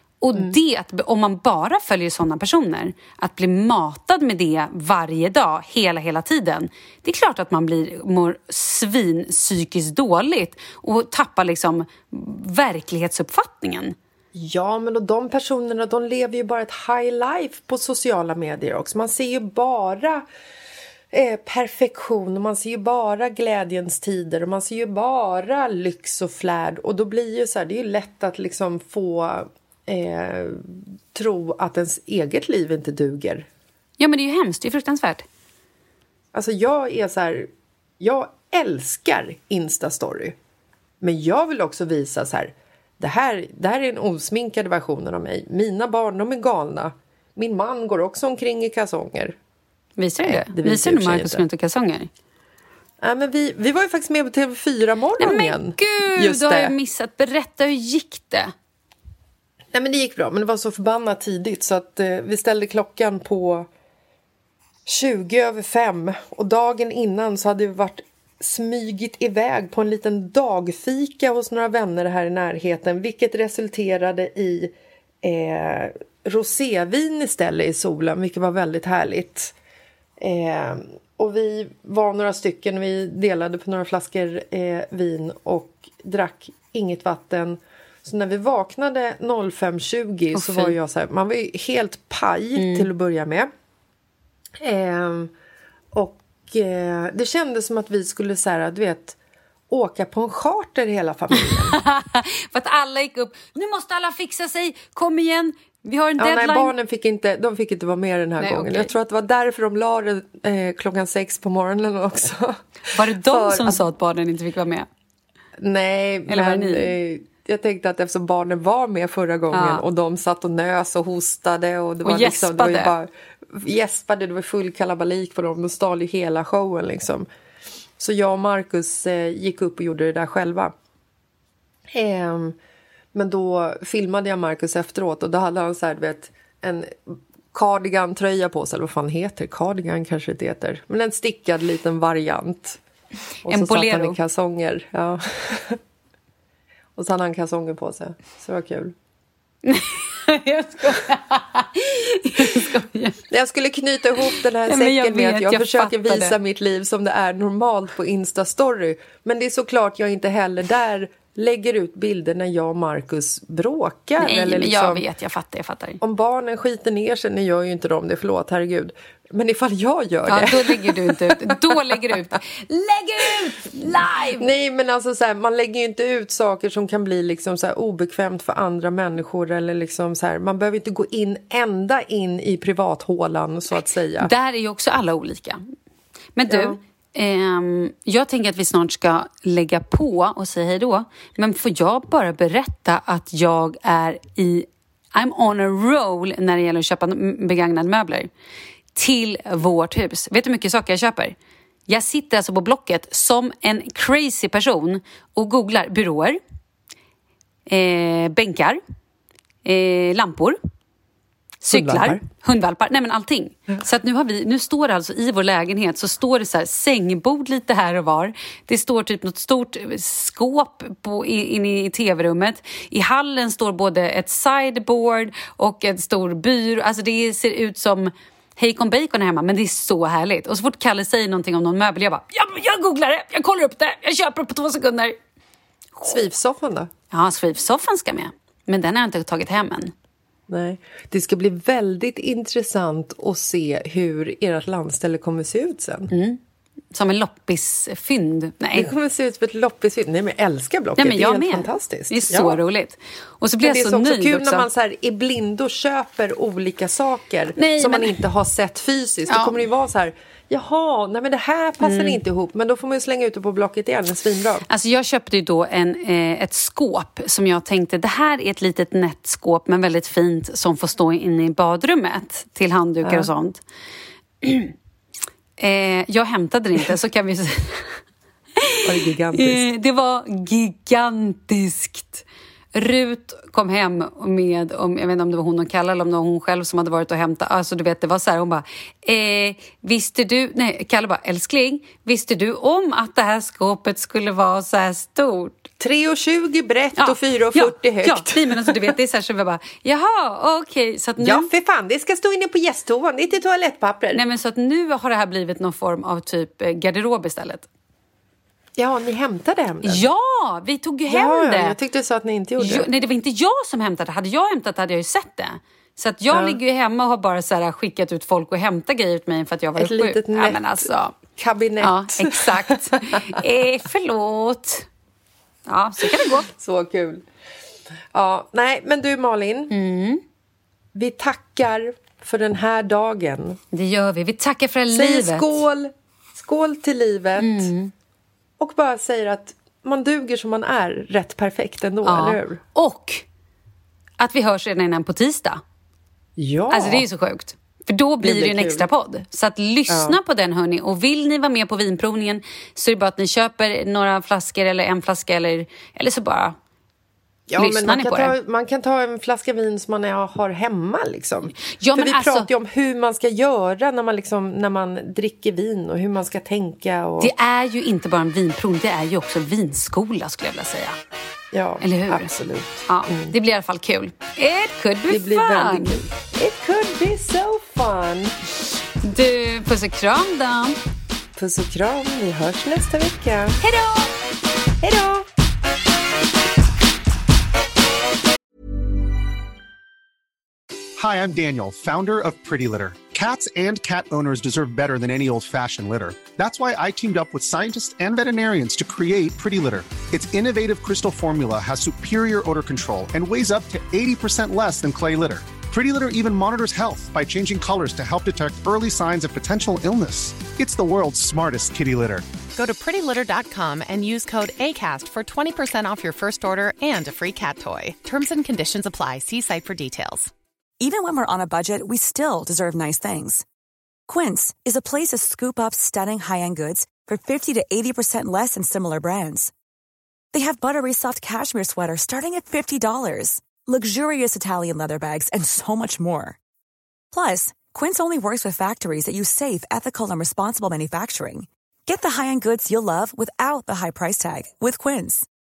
Och det, att, om man bara följer sådana personer, att bli matad med det varje dag, hela, hela tiden. Det är klart att man blir, mår svin psykiskt dåligt och tappar liksom verklighetsuppfattningen. Ja, men och de personerna de lever ju bara ett high life på sociala medier också. Man ser ju bara eh, perfektion och man ser ju bara glädjens tider och man ser ju bara lyx och flärd. Och då blir ju så här, det är ju lätt att liksom få eh, tro att ens eget liv inte duger. Ja, men det är ju hemskt. Det är fruktansvärt. Alltså jag är så här, jag älskar Instastory. Men jag vill också visa så här, det här, det här är den osminkade versionen av mig. Mina barn, de är galna. Min man går också omkring i kalsonger. Visar du det? det visar du Markus runt i kalsonger? Nej, men vi, vi var ju faktiskt med på TV4 morgon Nej men gud, Just då har det. jag missat. Berätta, hur gick det? Nej, men det gick bra, men det var så förbannat tidigt så att eh, vi ställde klockan på 20 över fem och dagen innan så hade vi varit smygit iväg på en liten dagfika hos några vänner här i närheten vilket resulterade i eh, rosévin istället i solen, vilket var väldigt härligt. Eh, och vi var några stycken, vi delade på några flaskor eh, vin och drack inget vatten. Så när vi vaknade 05.20 Åh, så var jag så här, man var ju helt paj till att börja med. Ehm, och eh, det kändes som att vi skulle så här, du vet, åka på en charter hela familjen. För att alla gick upp. Nu måste alla fixa sig. Kom igen. Vi har en Ja, deadline. nej, barnen fick inte, de fick inte vara med den här Nej, gången. okej. Jag tror att det var därför de la det eh, klockan sex på morgonen också. Var det de För som att- sa att barnen inte fick vara med? Nej, Eller var men ni? eh, jag tänkte att eftersom barnen var med förra gången Ja. och de satt och nös och hostade och det Och var liksom, det var bara gäspade, det var full kalabalik på dem, de stal ju hela showen liksom. Så jag och Marcus eh, gick upp och gjorde det där själva. Ehm, men då filmade jag Marcus efteråt och då hade han så här, vet, en cardigan-tröja på sig, eller vad fan heter? Cardigan kanske det heter, men en stickad liten variant. Och En så satt han i kalsonger. Ja. och så hade han kalsonger på sig, så det var kul. Jag skojar. jag skojar. Jag skulle knyta ihop den här men jag säcken med vet, att jag, jag försöker visa det. mitt liv som det är normalt på Instastory. Men det är såklart jag inte heller där lägger ut bilder när jag och Markus bråkar. Nej, eller liksom, jag vet, jag fattar, jag fattar. Om barnen skiter ner sig, nu gör ju inte de det, förlåt, herregud. Men ifall jag gör Ja, det. då lägger du inte ut. Då lägger du ut. Lägg ut live! Nej, men alltså så här, man lägger ju inte ut saker som kan bli liksom så här obekvämt för andra människor. Eller liksom så här, man behöver inte gå in ända in i privathålan, så att säga. Där är ju också alla olika. Men du, Ja. ehm, jag tänker att vi snart ska lägga på och säga hej då. Men får jag bara berätta att jag är i... I'm on a roll när det gäller att köpa begagnade möbler till vårt hus. Vet du hur mycket saker jag köper? Jag sitter alltså på Blocket som en crazy person och googlar byråer, eh, bänkar, eh, lampor, cyklar, Hundvalpar. hundvalpar, nej men allting. Så att nu har vi, nu står det alltså i vår lägenhet så står det så här sängbord lite här och var. Det står typ något stort skåp på, i- inne i tv-rummet. I hallen står både ett sideboard och en stor byrå. Alltså det ser ut som Hejkon Bacon är hemma, men det är så härligt. Och så fort Kalle säger någonting om någon möbel, jag bara, jag, jag googlar det, jag kollar upp det, jag köper det på två sekunder. Svivsoffan då? Ja, Sweep-soffan ska med. Men den har jag inte tagit hem än. Nej. Det ska bli väldigt intressant att se hur ert landställe kommer se ut sen. Mm. Som en loppisfynd. Det Nej, kommer se ut som ett loppisfilm. Nej, men jag älskar Blocket. Nej, men det är jag helt med. fantastiskt. Det är så Ja. roligt. Och så blir Men jag det är så så också nöjd kul också. när man så här, är blind och köper olika saker Nej, som men- man inte har sett fysiskt. Ja. Då kommer det ju vara så här, jaha, nej men det här passar inte ihop. Men då får man ju slänga ut det på Blocket igen, en svinbra. Alltså jag köpte ju då en, eh, ett skåp som jag tänkte, det här är ett litet nätt skåp men väldigt fint som får stå inne i badrummet till handdukar och sånt. Eh, jag hämtade det inte, så kan vi säga. Var det gigantiskt? Eh, det var gigantiskt. Rut kom hem med, om, jag vet inte om det var hon och Kalle eller om det var hon själv som hade varit och hämtat. Alltså du vet, det var så här, hon bara, eh, visste du, nej, Kalle bara, älskling, visste du om att det här skåpet skulle vara så här stort? 3,20 brett och 4,40 ja, högt. Ja, nej, men alltså du vet, det är så här så vi bara, jaha, okej, så att nu... Ja, för fan, det ska stå inne på gästtoan, inte toalettpapper. Nej men så att nu har det här blivit någon form av typ eh, garderob istället. Ja, ni hämtade hem den? Ja, vi tog ju hem ja, det. ja, jag tyckte du sa att ni inte gjorde Jo, det. nej, det var inte jag som hämtade. Hade jag hämtat hade jag ju sett det. Så att jag Ja. ligger ju hemma och har bara så här skickat ut folk och hämta grejer åt mig för att jag var Ett sjuk. litet ja, nätt men alltså, kabinett. Ja, exakt. eh, förlåt. Ja, så kan det gå. Så kul. Ja, nej, men du Malin. Mm. Vi tackar för den här dagen. Det gör vi. Vi tackar för Säger livet. Mm. skål, skål till livet. Och bara säger att man duger som man är rätt perfekt ändå, Ja. eller hur? Och att vi hörs redan innan på tisdag. Ja. Alltså det är ju så sjukt. För då blir det, blir ju en kul. extra podd. Så att lyssna på den hörni. Och vill ni vara med på vinprovningen så är det bara att ni köper några flaskor eller en flaska eller, eller så bara ja, men man, ni kan på ta, det. man kan ta en flaska vin som man har hemma. Liksom. Ja, För vi alltså- pratar ju om hur man ska göra när man, liksom, när man dricker vin och hur man ska tänka. Och, Det är ju inte bara en vinprovning, det är ju också vinskola skulle jag vilja säga. ja, eller hur? Absolut. Ja, Det blir i alla fall kul. It could be Det blir fun! väldigt kul. It could be so fun. Du, puss och kram då. Puss och kram, vi hörs nästa vecka. Hej då! Hej då! Hi, I'm Daniel, founder of Pretty Litter. Cats and cat owners deserve better than any old fashioned litter. That's why I teamed up with scientists and veterinarians to create Pretty Litter. Its innovative crystal formula has superior odor control and weighs up to 80% less than clay litter. Pretty Litter even monitors health by changing colors to help detect early signs of potential illness. It's the world's smartest kitty litter. Go to prettylitter.com and use code ACAST for 20% off your first order and a free cat toy. Terms and conditions apply. See site for details. Even when we're on a budget, we still deserve nice things. Quince is a place to scoop up stunning high-end goods for 50 to 80% less than similar brands. They have buttery soft cashmere sweaters starting at $50, luxurious Italian leather bags, and so much more. Plus, Quince only works with factories that use safe, ethical, and responsible manufacturing. Get the high-end goods you'll love without the high price tag with Quince.